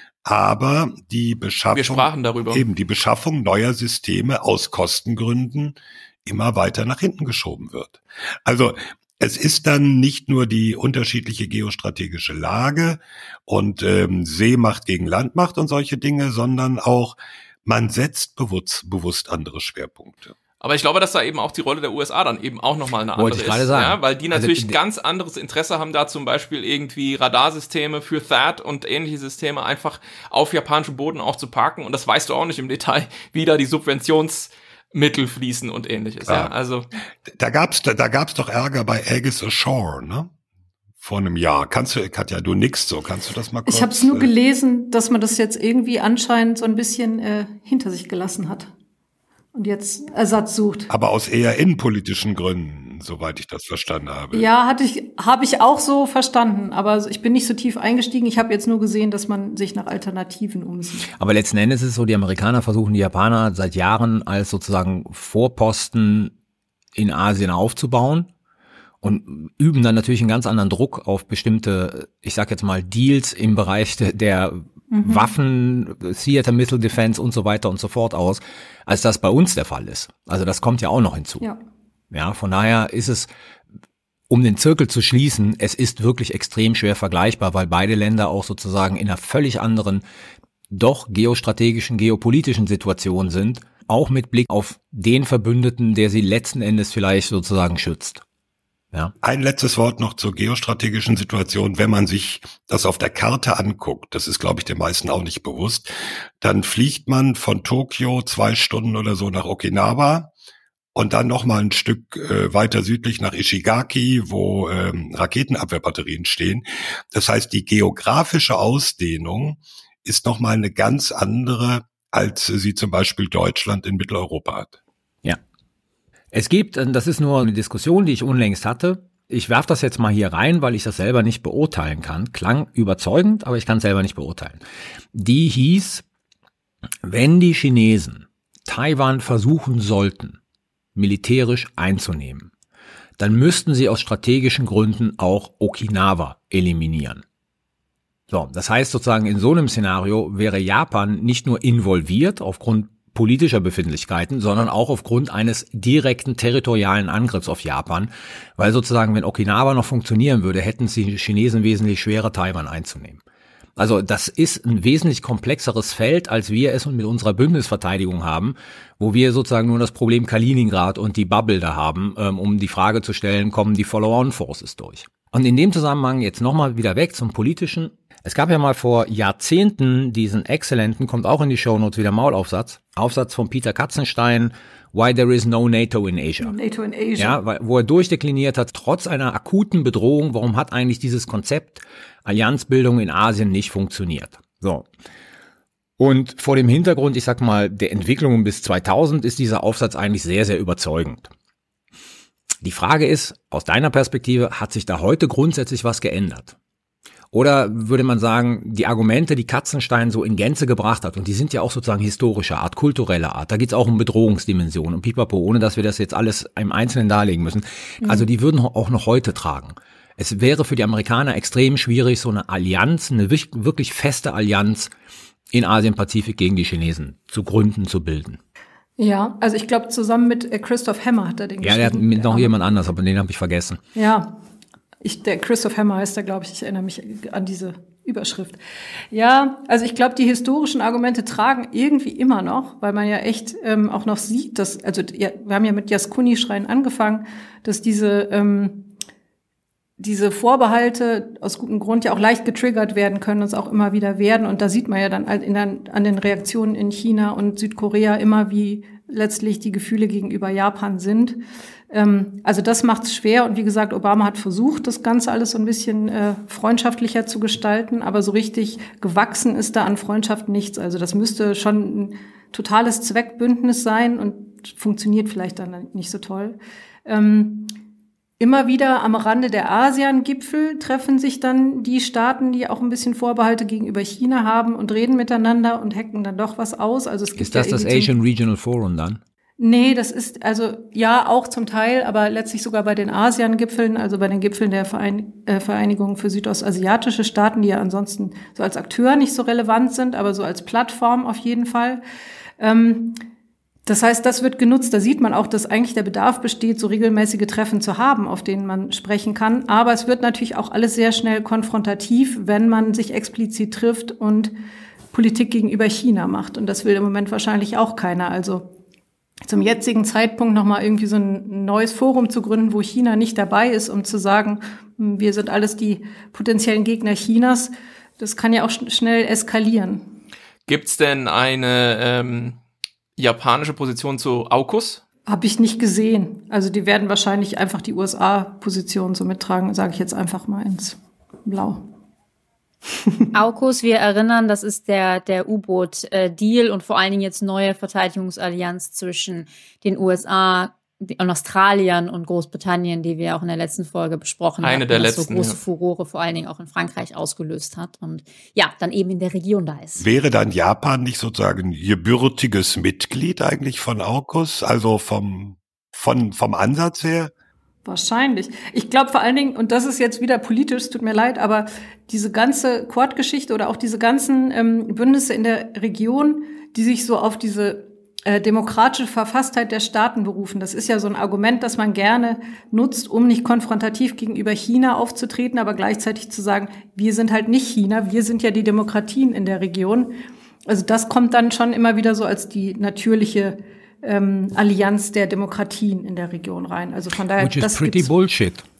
aber die Beschaffung, Wir sprachen darüber. eben die Beschaffung neuer Systeme aus Kostengründen immer weiter nach hinten geschoben wird. Also es ist dann nicht nur die unterschiedliche geostrategische Lage und ähm, Seemacht gegen Landmacht und solche Dinge, sondern auch man setzt bewusst, bewusst andere Schwerpunkte. Aber ich glaube, dass da eben auch die Rolle der USA dann eben auch nochmal eine Wollte andere ich ist. sagen. Ja, weil die Also natürlich die- ganz anderes Interesse haben, da zum Beispiel irgendwie Radarsysteme für THAAD und ähnliche Systeme einfach auf japanischem Boden auch zu parken. Und das weißt du auch nicht im Detail, wie da die Subventionsmittel fließen und ähnliches. Ja, Ja. also Da gab's, da, da gab's doch Ärger bei Aegis Ashore, ne? Vor einem Jahr. Kannst du, Katja, du nix so. Kannst du das mal kurz? Ich habe es nur äh, gelesen, dass man das jetzt irgendwie anscheinend so ein bisschen äh, hinter sich gelassen hat und jetzt Ersatz sucht. Aber aus eher innenpolitischen Gründen, soweit ich das verstanden habe. Ja, hatte ich, habe ich auch so verstanden, aber ich bin nicht so tief eingestiegen. Ich habe jetzt nur gesehen, dass man sich nach Alternativen umsieht. Aber letzten Endes ist es so, die Amerikaner versuchen die Japaner seit Jahren als sozusagen Vorposten in Asien aufzubauen und üben dann natürlich einen ganz anderen Druck auf bestimmte, ich sag jetzt mal, Deals im Bereich de- der Waffen, Theater Missile Defense und so weiter und so fort aus, als das bei uns der Fall ist. Also das kommt ja auch noch hinzu. Ja. Ja, von daher ist es, um den Zirkel zu schließen, es ist wirklich extrem schwer vergleichbar, weil beide Länder auch sozusagen in einer völlig anderen, doch geostrategischen, geopolitischen Situation sind, auch mit Blick auf den Verbündeten, der sie letzten Endes vielleicht sozusagen schützt. Ja. Ein letztes Wort noch zur geostrategischen Situation. Wenn man sich das auf der Karte anguckt, das ist, glaube ich, den meisten auch nicht bewusst, dann fliegt man von Tokio zwei Stunden oder so nach Okinawa und dann noch mal ein Stück äh, weiter südlich nach Ishigaki, wo ähm, Raketenabwehrbatterien stehen. Das heißt, die geografische Ausdehnung ist noch mal eine ganz andere, als sie zum Beispiel Deutschland in Mitteleuropa hat. Es gibt, äh, das ist nur eine Diskussion, die ich unlängst hatte. Ich werfe das jetzt mal hier rein, weil ich das selber nicht beurteilen kann. Klang überzeugend, aber ich kann es selber nicht beurteilen. Die hieß, wenn die Chinesen Taiwan versuchen sollten, militärisch einzunehmen, dann müssten sie aus strategischen Gründen auch Okinawa eliminieren. So, das heißt sozusagen, in so einem Szenario wäre Japan nicht nur involviert aufgrund politischer Befindlichkeiten, sondern auch aufgrund eines direkten territorialen Angriffs auf Japan, weil sozusagen, wenn Okinawa noch funktionieren würde, hätten es die Chinesen wesentlich schwerer, Taiwan einzunehmen. Also das ist ein wesentlich komplexeres Feld, als wir es mit unserer Bündnisverteidigung haben, wo wir sozusagen nur das Problem Kaliningrad und die Bubble da haben, ähm, um die Frage zu stellen, kommen die Follow-on-Forces durch. Und in dem Zusammenhang jetzt nochmal wieder weg zum Politischen. Es gab ja mal vor Jahrzehnten diesen exzellenten, kommt auch in die Shownotes wieder Maulaufsatz, Aufsatz von Peter Katzenstein, Why There Is No NATO in Asia. NATO in Asia. Ja, wo er durchdekliniert hat, trotz einer akuten Bedrohung, warum hat eigentlich dieses Konzept Allianzbildung in Asien nicht funktioniert? So. Und vor dem Hintergrund, ich sag mal, der Entwicklungen bis 2000 ist dieser Aufsatz eigentlich sehr, sehr überzeugend. Die Frage ist, aus deiner Perspektive, hat sich da heute grundsätzlich was geändert? Oder würde man sagen, die Argumente, die Katzenstein so in Gänze gebracht hat, und die sind ja auch sozusagen historischer Art, kultureller Art, da geht's auch um Bedrohungsdimensionen und pipapo, ohne dass wir das jetzt alles im Einzelnen darlegen müssen. Also die würden auch noch heute tragen. Es wäre für die Amerikaner extrem schwierig, so eine Allianz, eine wirklich feste Allianz in Asien-Pazifik gegen die Chinesen zu gründen, zu bilden. Ja, also ich glaube, zusammen mit äh, Christoph Hammer hat er den Ja, der hat mit noch jemand anders, aber den habe ich vergessen. Ja, ich, der Christoph Hammer heißt er, glaube ich. Ich erinnere mich an diese Überschrift. Ja, also ich glaube, die historischen Argumente tragen irgendwie immer noch, weil man ja echt ähm, auch noch sieht, dass, also ja, wir haben ja mit Jaskuni-Schreien angefangen, dass diese, ähm, diese Vorbehalte aus gutem Grund ja auch leicht getriggert werden können und es auch immer wieder werden. Und da sieht man ja dann in an den Reaktionen in China und Südkorea immer, wie letztlich die Gefühle gegenüber Japan sind. Ähm, also das macht es schwer. Und wie gesagt, Obama hat versucht, das Ganze alles so ein bisschen äh, freundschaftlicher zu gestalten. Aber so richtig gewachsen ist da an Freundschaft nichts. Also das müsste schon ein totales Zweckbündnis sein und funktioniert vielleicht dann nicht so toll. Ähm, Immer wieder am Rande der ASEAN-Gipfel treffen sich dann die Staaten, die auch ein bisschen Vorbehalte gegenüber China haben und reden miteinander und hacken dann doch was aus. Also es gibt Ist das ja das Asian Regional Forum dann? Nee, das ist also ja auch zum Teil, aber letztlich sogar bei den ASEAN-Gipfeln, also bei den Gipfeln der äh, Vereinigung für südostasiatische Staaten, die ja ansonsten so als Akteur nicht so relevant sind, aber so als Plattform auf jeden Fall. Ähm, das heißt, das wird genutzt. Da sieht man auch, dass eigentlich der Bedarf besteht, so regelmäßige Treffen zu haben, auf denen man sprechen kann. Aber es wird natürlich auch alles sehr schnell konfrontativ, wenn man sich explizit trifft und Politik gegenüber China macht. Und das will im Moment wahrscheinlich auch keiner. Also zum jetzigen Zeitpunkt nochmal irgendwie so ein neues Forum zu gründen, wo China nicht dabei ist, um zu sagen, hm, wir sind alles die potenziellen Gegner Chinas, das kann ja auch schnell eskalieren. Gibt's denn eine ähm, japanische Position zu AUKUS? Habe ich nicht gesehen. Also die werden wahrscheinlich einfach die USA-Position so mittragen, sage ich jetzt einfach mal ins Blau. AUKUS, wir erinnern, das ist der, der U-Boot-Deal und vor allen Dingen jetzt neue Verteidigungsallianz zwischen den USA und Australien und Großbritannien, die wir auch in der letzten Folge besprochen haben. Eine der letzten. so große ja. Furore vor allen Dingen auch in Frankreich ausgelöst hat und ja, dann eben in der Region da ist. Wäre dann Japan nicht sozusagen gebürtiges Mitglied eigentlich von AUKUS, also vom, von, vom Ansatz her? Wahrscheinlich. Ich glaube vor allen Dingen, und das ist jetzt wieder politisch, tut mir leid, aber diese ganze Quad-Geschichte oder auch diese ganzen ähm, Bündnisse in der Region, die sich so auf diese äh, demokratische Verfasstheit der Staaten berufen. Das ist ja so ein Argument, das man gerne nutzt, um nicht konfrontativ gegenüber China aufzutreten, aber gleichzeitig zu sagen, wir sind halt nicht China, wir sind ja die Demokratien in der Region. Also das kommt dann schon immer wieder so als die natürliche ähm, Allianz der Demokratien in der Region rein. Also von daher, Which is das pretty bullshit.